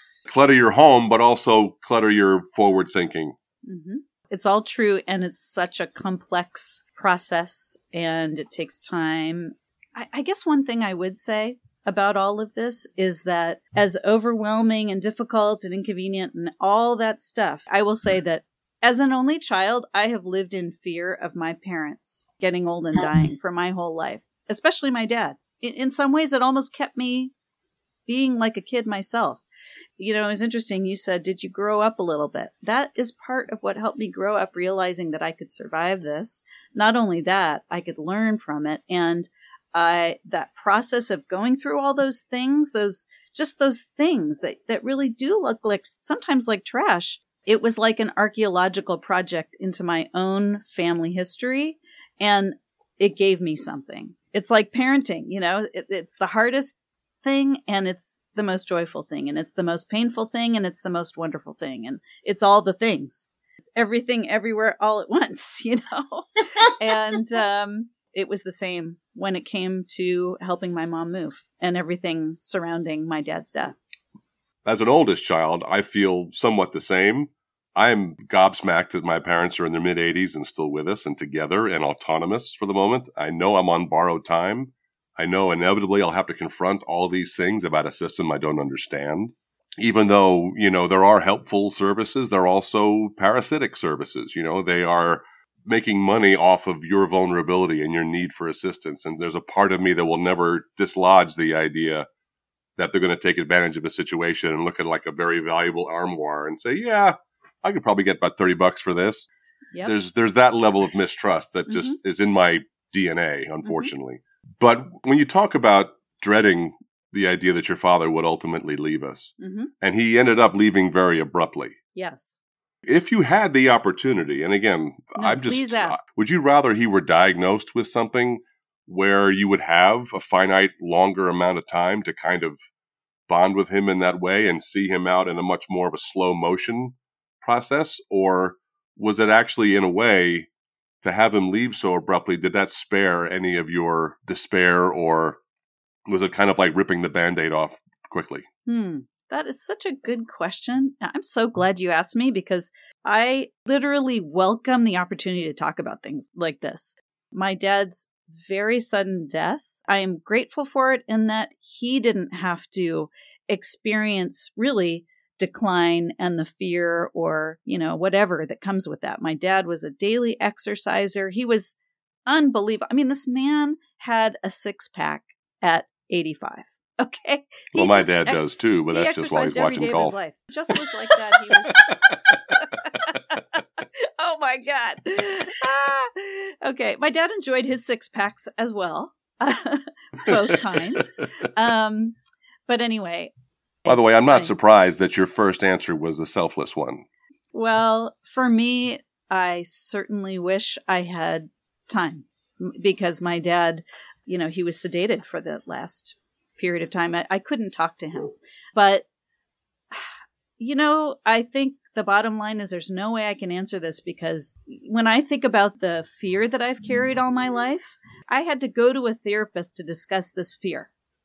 clutter your home, but also clutter your forward thinking. hmm It's all true, and it's such a complex process, and it takes time. I, I guess one thing I would say about all of this is that as overwhelming and difficult and inconvenient and all that stuff, I will say that as an only child, I have lived in fear of my parents getting old and dying for my whole life, especially my dad. In, in some ways, it almost kept me being like a kid myself you know, it's interesting. You said, Did you grow up a little bit? That is part of what helped me grow up, realizing that I could survive this. Not only that, I could learn from it. And I, that process of going through all those things, those, just those things that, that really do look like sometimes like trash. It was like an archaeological project into my own family history. And it gave me something. It's like parenting, you know, it, it's the hardest thing and it's the most joyful thing and it's the most painful thing and it's the most wonderful thing and it's all the things it's everything everywhere all at once you know and um it was the same when it came to helping my mom move and everything surrounding my dad's death As an oldest child, I feel somewhat the same. I'm gobsmacked that my parents are in their mid 80s and still with us and together and autonomous for the moment. I know I'm on borrowed time. I know inevitably I'll have to confront all these things about a system I don't understand. Even though, you know, there are helpful services, there are also parasitic services. You know, they are making money off of your vulnerability and your need for assistance. And there's a part of me that will never dislodge the idea that they're going to take advantage of a situation and look at like a very valuable armoire and say, yeah, I could probably get about 30 bucks for this. yep There's, there's that level of mistrust that mm-hmm. just is in my DNA, mm-hmm. unfortunately. But when you talk about dreading the idea that your father would ultimately leave us, hmm and he ended up leaving very abruptly. yes If you had the opportunity, and again, No, I'm just, ask. would you rather he were diagnosed with something where you would have a finite longer amount of time to kind of bond with him in that way and see him out in a much more of a slow motion process? Or was it actually in a way to have him leave so abruptly? Did that spare any of your despair or was it kind of like ripping the band aid off quickly? Hmm. That is such a good question. I'm so glad you asked me because I literally welcome the opportunity to talk about things like this. My dad's very sudden death, I am grateful for it in that he didn't have to experience really decline and the fear or, you know, whatever that comes with that. My dad was a daily exerciser. He was unbelievable. I mean, this man had a six pack at 85. Okay. He well, my dad does too, but that's just why he's watching golf. Just was like that. He was. oh my god. Ah. Okay, my dad enjoyed his six packs as well, both kinds. Um, but anyway. By the way, I'm not surprised that your first answer was a selfless one. Well, for me, I certainly wish I had time because my dad, you know, he was sedated for the last period of time. I, I couldn't talk to him. But, you know, I think the bottom line is there's no way I can answer this because when I think about the fear that I've carried all my life, I had to go to a therapist to discuss this fear